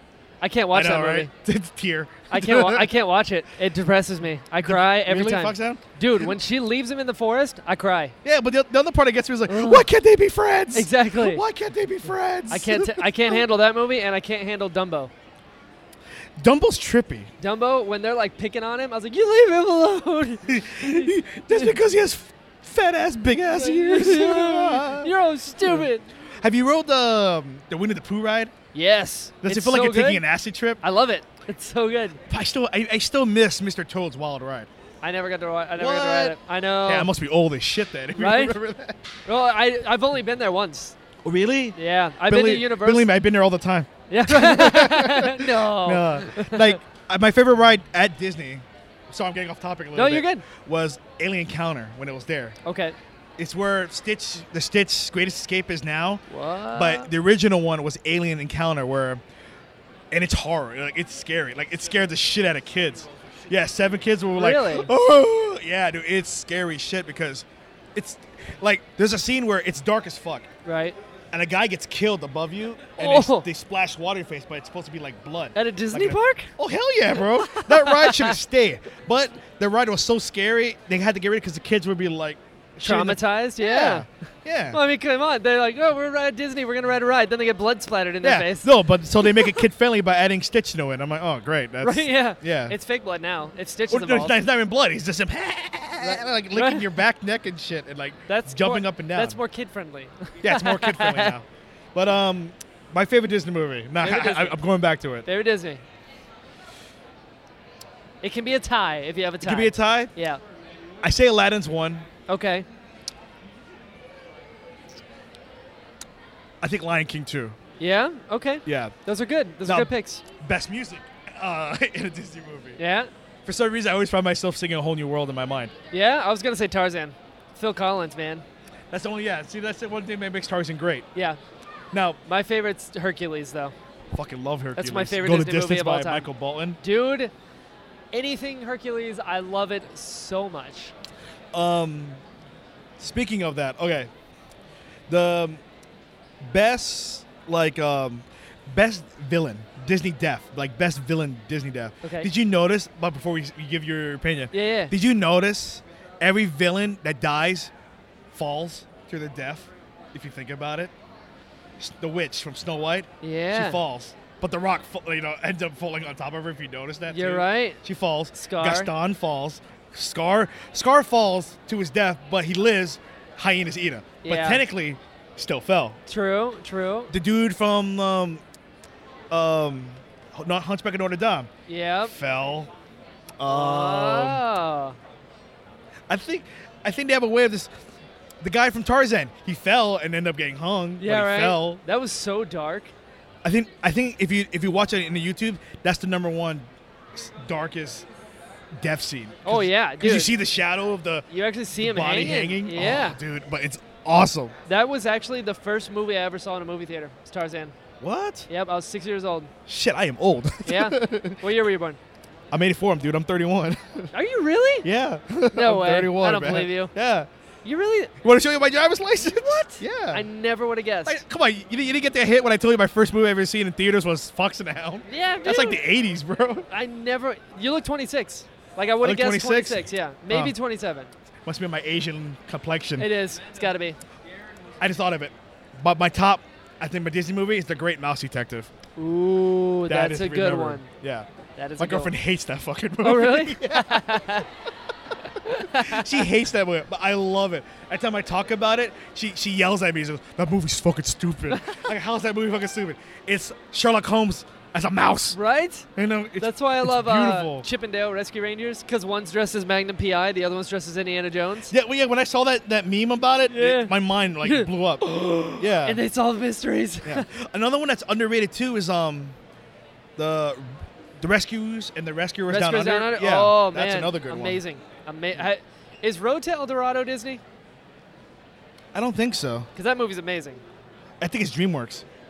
I can't I watch that know, movie. right? It's tear. I can't. Wa- I can't watch it. It depresses me. I cry every really? time. Fox and the Hound? Dude, when she leaves him in the forest, I cry. Yeah, but the, the other part I guess was like, why can't they be friends? Exactly. Why can't they be friends? I can't. T- I can't handle that movie, and I can't handle Dumbo. Dumble's trippy. Dumbo, when they're like picking on him, I was like, "You leave him alone. That's because he has fat ass, big ass ears. You're all stupid." Have you rode the um, the Winnie the Pooh ride? Yes. Does it's it feel like so you're good. taking an acid trip? I love it. It's so good. I still I, I still miss Mr. Toad's Wild Ride. I never got to. ri- I never got to ride What? it. I know. yeah, I must be old as shit then. if you Oh. Right? remember that. well, I I've only been there once. Oh, Really? Yeah, I've Believe, been to Universal. Oh. believe me, I've been there all the time. yeah. no. Uh, like uh, my favorite ride at Disney. So I'm getting off topic a little No, bit. you're good. Was Alien Counter when it was there? Okay. It's where Stitch, the Stitch Greatest Escape is now. What? But the original one was Alien Encounter, where, and it's horror, like it's scary, like it scared the shit out of kids. Yeah, seven kids were like, Really? oh, yeah, dude, it's scary shit because, it's, like, there's a scene where it's dark as fuck, right and a guy gets killed above you, and Oh. they, they splash water in your face, but it's supposed to be like blood. at a Disney Like a- park. Oh hell yeah, bro! That ride should have stayed, but the ride was so scary they had to get rid of because the kids would be like shit in the- Traumatized. Yeah, Yeah. yeah. Well, I mean, come on. They're like, oh, we're ri- at Disney. We're gonna ride a ride. Then they get blood splattered in yeah. their face. No, but so they make it kid friendly by adding Stitch to it. I'm like, oh great, that's Right? Yeah. yeah. It's fake blood now. It's stitches Well, no, it's, involved. not, it's not even blood. He's just him, like licking your back, neck, and shit, and like That's jumping more- up and down. That's more kid friendly. yeah, it's more kid friendly now. But um, my favorite Disney movie. Nah, Favorite Disney. I, am going back to it. Very Disney. It can be a tie if you have a It tie. could be a tie. Yeah. I say Aladdin's one. Okay. I think Lion King two. Yeah. Okay. Yeah, Those are good. Those No. are good picks. best music uh, in a Disney movie. Yeah. For some reason, I always find myself singing a whole new world in my mind. Yeah. I was gonna say Tarzan. Phil Collins, man. That's the only yeah. See, that's the one thing that makes Tarzan great. Yeah. Now, My favorite's Hercules, though. Fucking love Hercules. That's my favorite Go the Disney movie distance of all by time. Michael Bolton. Dude, anything Hercules, I love it so much. Um, speaking of that, okay, the best like um, best villain Disney death, like best villain Disney death. Okay. Did you notice? But before we, you give your opinion, Yeah, yeah. did you notice every villain that dies falls to their death? If you think about it, S- the witch from Snow White, Yeah. she falls. But the rock, fa- you know, ends up falling on top of her. If you notice that, You're too. right. She falls. Scar. Gaston falls. Scar. Scar falls to his death, but he lives. Hyenas eat him. But Yeah. technically, still fell. True, true. The dude from um, um, not Hunchback of Notre Dame Yep. fell. Um, Oh. I think I think they have a way of this. The guy from Tarzan, he fell and ended up getting hung. Yeah, but he right. Fell. That was so dark. I think I think if you if you watch it in the YouTube, that's the number one s- darkest death scene. 'Cause- Oh, yeah, 'cause you dude. see the shadow of the You actually see him body hanging. hanging. Yeah. Oh, dude, but it's awesome. That was actually the first movie I ever saw in a movie theater. It's Tarzan. What? Yep, I was six years old. Shit, I am old. Yeah. what year were you born? I'm 84, I'm- dude. I'm 31. Are you really? yeah. No I'm way. 31, I don't man. believe you. Yeah. You really? Want to show you my driver's license? What? Yeah. I never would have guessed. Like, come on, you, didn't- you didn't get that hit when I told you my first movie I ever seen in theaters was Fox and the Hound. yeah, dude. That's like the 80s, bro. I never. You look 26. Like I would have look guessed 26? 26? Yeah, maybe Oh. 27. Must be my Asian complexion. It is. It's got to be. I just thought of it. But my top, I think, my Disney movie is The Great Mouse Detective. Ooh, That that's is a good remembered. one. Yeah. That is. my a good girlfriend hates that fucking movie. One. Oh really? She hates that movie, but I love it. Every time I talk about it, she, she yells at me. She goes, that movie's fucking stupid. like, how's that movie fucking stupid? It's Sherlock Holmes as a mouse. right? You know, it's, That's why I it's love beautiful. uh, Chippendale Rescue Rangers because one's dressed as Magnum PI, the other one's dressed as Indiana Jones, yeah, well, yeah, when I saw that, that meme about it, it- Yeah. my mind like blew up. yeah. and they solve mysteries. yeah. Another one that's underrated too is um the the rescues and the rescuers, down, Rescuers under. Yeah, oh that's man, another good one. amazing. one. Amazing. Ama- I- is Road to El Dorado Disney? I don't think so. Because that movie's amazing. I think it's DreamWorks.